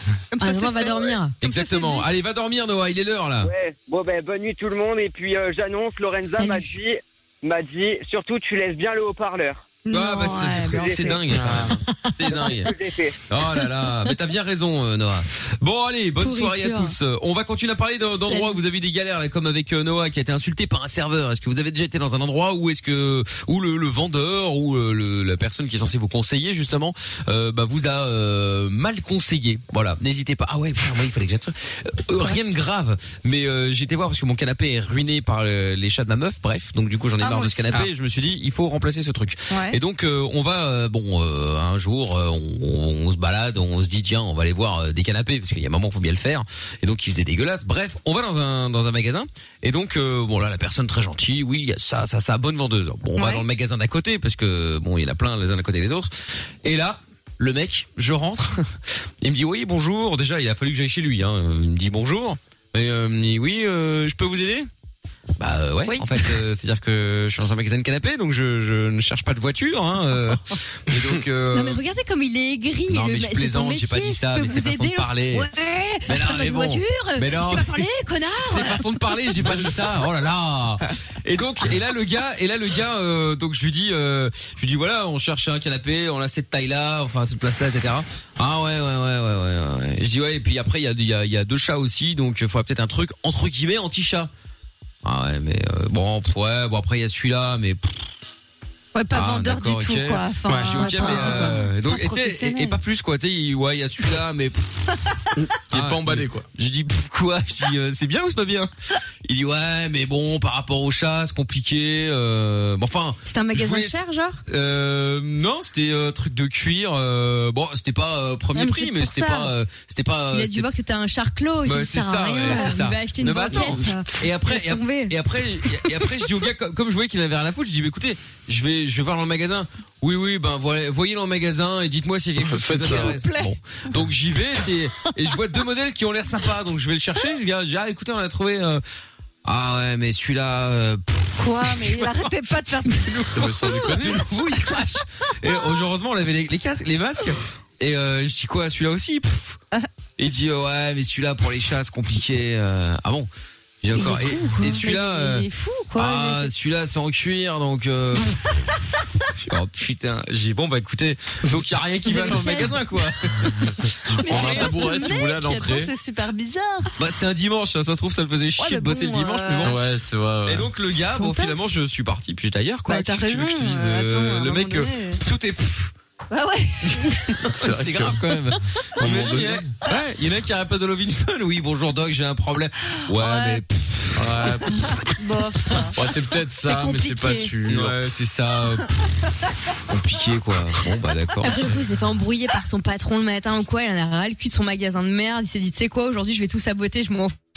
Comme ça, Ah, c'est Noah va fait. dormir. exactement. Allez, va dormir, Noah. Il est l'heure là. Ouais. Bon ben, bonne nuit tout le monde. Et puis euh, j'annonce, Lorenza Salut. m'a dit, m'a dit, surtout tu laisses bien le haut-parleur. Ah. Ah, bah, Non, ouais, c'est- bon. c'est dingue. Ah. C'est dingue. Que j'ai fait. Oh là là, mais t'as bien raison, euh, Noah. Bon allez, bonne Pourriture. soirée à tous. Euh, On va continuer à parler d'un- d'endroits où vous avez eu des galères, là, comme avec euh, Noah qui a été insulté par un serveur. Est-ce que vous avez déjà été dans un endroit où est-ce que où le, le vendeur ou euh, le- la personne qui est censée vous conseiller justement, euh, bah vous a euh, mal conseillé. Voilà, n'hésitez pas. Ah ouais, putain, moi il fallait que j'attire. Euh, rien de grave, mais euh, j'étais voir parce que mon canapé est ruiné par euh, les chats de ma meuf. Bref, donc du coup j'en ai Ah, marre moi de ce aussi. canapé. Et je me suis dit il faut remplacer ce truc. Ouais. Et donc euh, on va euh, bon euh, un jour euh, on, on- on se balade, on se dit tiens on va aller voir euh, des canapés parce qu'il y a un moment faut bien le faire. Et donc il faisait dégueulasse. Bref, on va dans un dans un magasin et donc euh, bon là la personne très gentille, oui il y a ça ça ça bonne vendeuse. Bon on va Ouais. dans le magasin d'à côté parce que bon il y en a plein les uns à côté des autres. Et là le mec, je rentre, il me dit oui bonjour. Déjà il a fallu que j'aille chez lui. Hein. Il me dit bonjour. Et euh, il me dit, oui euh, je peux vous aider. Bah euh, ouais, Oui. en fait, euh, c'est-à-dire que je suis dans un magasin de canapé, donc je, je ne cherche pas de voiture. Hein, euh, et donc, euh, Non, mais regardez comme il est aigri. Non, et le mais je mec- c'est son plaisante, j'ai pas métier, dit ça, je mais peux c'est vous façon aider, de l'autre. parler. Ouais, Mais mais non, non, mais mais bon. voiture. Mais Mais non. non. Tu vas parler, connard. c'est façon de parler, j'ai pas dit ça. Oh là là. Et donc et là le gars et là le gars euh, donc je lui dis euh, je lui dis voilà on cherche un canapé, on a cette taille là, enfin cette place là etc. Ah ouais ouais ouais ouais ouais. ouais. Je dis ouais et puis après il y a il y a, il y a deux chats aussi donc il faudrait peut-être un truc entre guillemets anti chat. Ah ouais mais euh, bon pff, ouais bon après il y a celui-là mais pff, Ouais, pas Ah, vendeur du d'accord, tout, ok. quoi. Enfin, je dis ok pas- mais euh, donc pas et, tu sais, et, et professionnel. pas plus quoi tu sais il- ouais il y a celui-là mais pff, Il est Ah, pas emballé quoi. je dis pff, quoi Je dis euh, c'est bien ou c'est pas bien Il dit ouais, mais bon, par rapport au chat, c'est compliqué. euh, bon, enfin, C'était un magasin voulais- cher, genre euh, non, c'était euh, truc de cuir. euh, bon, c'était pas euh, premier Non, mais prix, c'est mais pour c'était ça. pas, euh, c'était pas. Il a c'était dû voir que c'était un char clos, il bah, s'est dit, c'est sert à ça, rien, ouais, c'est il ça. va acheter une Non, mais attends. banquette. Et après, et, Laisse tomber. après- et après, et après, je dis au gars, comme, comme je voyais qu'il avait rien à foutre, je dis, bah, écoutez, je vais, je vais voir dans le magasin. Oui, oui, ben, voilà, voyez dans le magasin et dites-moi s'il y a quelque chose qui vous Faites ça. intéresse. Bon. Donc, j'y vais, et, et je vois deux modèles qui ont l'air sympas, donc je vais le chercher, je dis, ah, je dis, ah, écoutez, on a trouvé, euh, ah ouais, mais celui-là, euh, pff, Quoi Mais il arrêtait pas de faire. Mais sans déconner. de nouveau, il crache. Et heureusement, on avait les, les casques, les masques. Et euh, je dis quoi, celui-là aussi Pff. Et il dit euh, ouais, mais celui-là pour les chats, c'est compliqué. euh, ah bon J'ai encore. Il Et, est con, quoi. et celui-là, euh, Il est fou, quoi. ah, celui-là c'est en cuir, donc. Euh... je dis, oh putain, j'ai dit, bon bah écoutez, donc y a rien qui Vous va avez dans le une chaise magasin quoi. On a un tabouret si vous voulez à l'entrée. C'est super bizarre. bah c'était un dimanche, ça se trouve ça le faisait chier Ouais, mais de bosser bon, le dimanche, euh, mais bon. Ouais, c'est vrai. ouais. Et donc le gars, bon Fantasme. finalement je suis parti, puis j'étais ailleurs quoi. bah, t'as Qu'est-ce que tu raison. veux que je te dise euh, euh, attends, à un Le mec, moment euh, donné, euh, tout est. pff, Bah ouais. C'est vrai que- grave quand même. Au moment Imagine, il y en a- ouais, il y en a qui arrêtent pas de Lovin Fun. Oui, bonjour Doc, j'ai un problème. Ouais, mais pff, Ouais, Bof. ouais, c'est peut-être ça, C'est mais c'est pas compliqué. sûr. ouais, c'est ça. euh, pff, compliqué quoi. Bon bah d'accord. Après, il s'est fait embrouiller par son patron le matin ou quoi, il en a ras le cul de son magasin de merde, il s'est dit, tu sais quoi, aujourd'hui je vais tout saboter, je m'en fous,